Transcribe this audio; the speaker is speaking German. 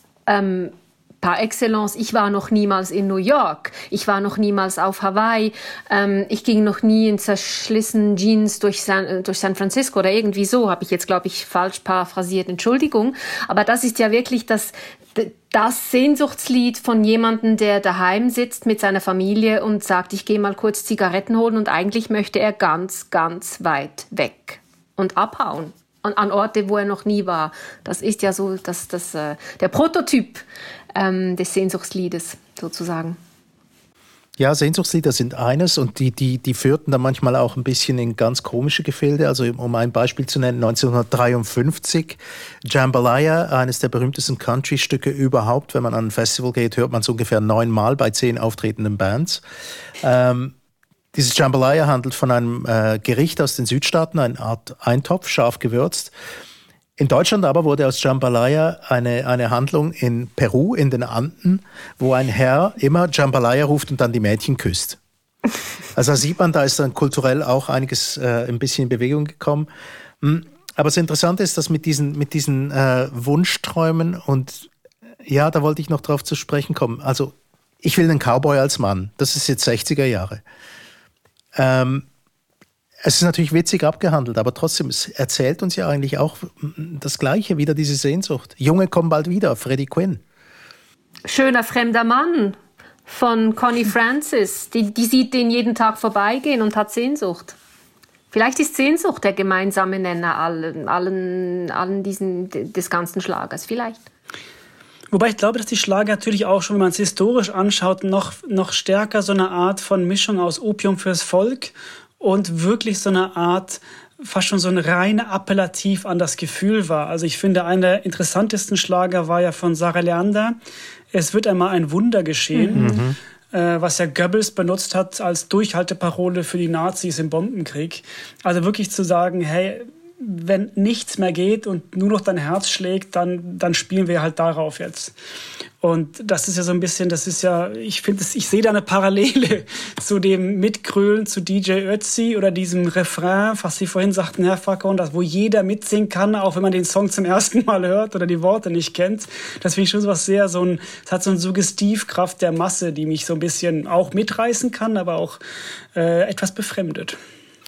ähm, par excellence. Ich war noch niemals in New York. Ich war noch niemals auf Hawaii. Ähm, ich ging noch nie in zerschlissenen Jeans durch San, äh, durch San Francisco oder irgendwie so. Habe ich jetzt, glaube ich, falsch paraphrasiert. Entschuldigung. Aber das ist ja wirklich das, das Sehnsuchtslied von jemandem, der daheim sitzt mit seiner Familie und sagt, ich gehe mal kurz Zigaretten holen und eigentlich möchte er ganz, ganz weit weg und abhauen an Orte, wo er noch nie war. Das ist ja so das, das, äh, der Prototyp ähm, des Sehnsuchtsliedes sozusagen. Ja, Sehnsuchtslieder sind eines und die, die, die führten dann manchmal auch ein bisschen in ganz komische Gefilde. Also um ein Beispiel zu nennen, 1953, Jambalaya, eines der berühmtesten Country-Stücke überhaupt. Wenn man an ein Festival geht, hört man es ungefähr neunmal bei zehn auftretenden Bands. Ähm, dieses Jambalaya handelt von einem äh, Gericht aus den Südstaaten, eine Art Eintopf, scharf gewürzt. In Deutschland aber wurde aus Jambalaya eine, eine Handlung in Peru, in den Anden, wo ein Herr immer Jambalaya ruft und dann die Mädchen küsst. Also sieht man, da ist dann kulturell auch einiges äh, ein bisschen in Bewegung gekommen. Hm, aber das Interessante ist, dass mit diesen, mit diesen äh, Wunschträumen und ja, da wollte ich noch drauf zu sprechen kommen. Also ich will einen Cowboy als Mann. Das ist jetzt 60er Jahre. Ähm, es ist natürlich witzig abgehandelt, aber trotzdem, es erzählt uns ja eigentlich auch das Gleiche, wieder diese Sehnsucht. Junge kommen bald wieder, Freddie Quinn. Schöner fremder Mann von Connie Francis. Die, die sieht den jeden Tag vorbeigehen und hat Sehnsucht. Vielleicht ist Sehnsucht der gemeinsame Nenner allen, allen, allen diesen, des ganzen Schlagers. Vielleicht. Wobei ich glaube, dass die Schlager natürlich auch schon, wenn man es historisch anschaut, noch, noch stärker so eine Art von Mischung aus Opium fürs Volk und wirklich so eine Art fast schon so ein reiner Appellativ an das Gefühl war. Also ich finde, einer der interessantesten Schlager war ja von Sarah Leander. Es wird einmal ein Wunder geschehen. Mhm äh, was ja Goebbels benutzt hat als Durchhalteparole für die Nazis im Bombenkrieg. Also wirklich zu sagen, hey, wenn nichts mehr geht und nur noch dein Herz schlägt, dann, dann spielen wir halt darauf jetzt. Und das ist ja so ein bisschen, das ist ja, ich finde, ich sehe da eine Parallele zu dem Mitgrölen zu DJ Ötzi oder diesem Refrain, was Sie vorhin sagten, Herr Fackon, das, wo jeder mitsingen kann, auch wenn man den Song zum ersten Mal hört oder die Worte nicht kennt. Das finde ich schon so was sehr, so ein, es hat so eine Suggestivkraft der Masse, die mich so ein bisschen auch mitreißen kann, aber auch äh, etwas befremdet.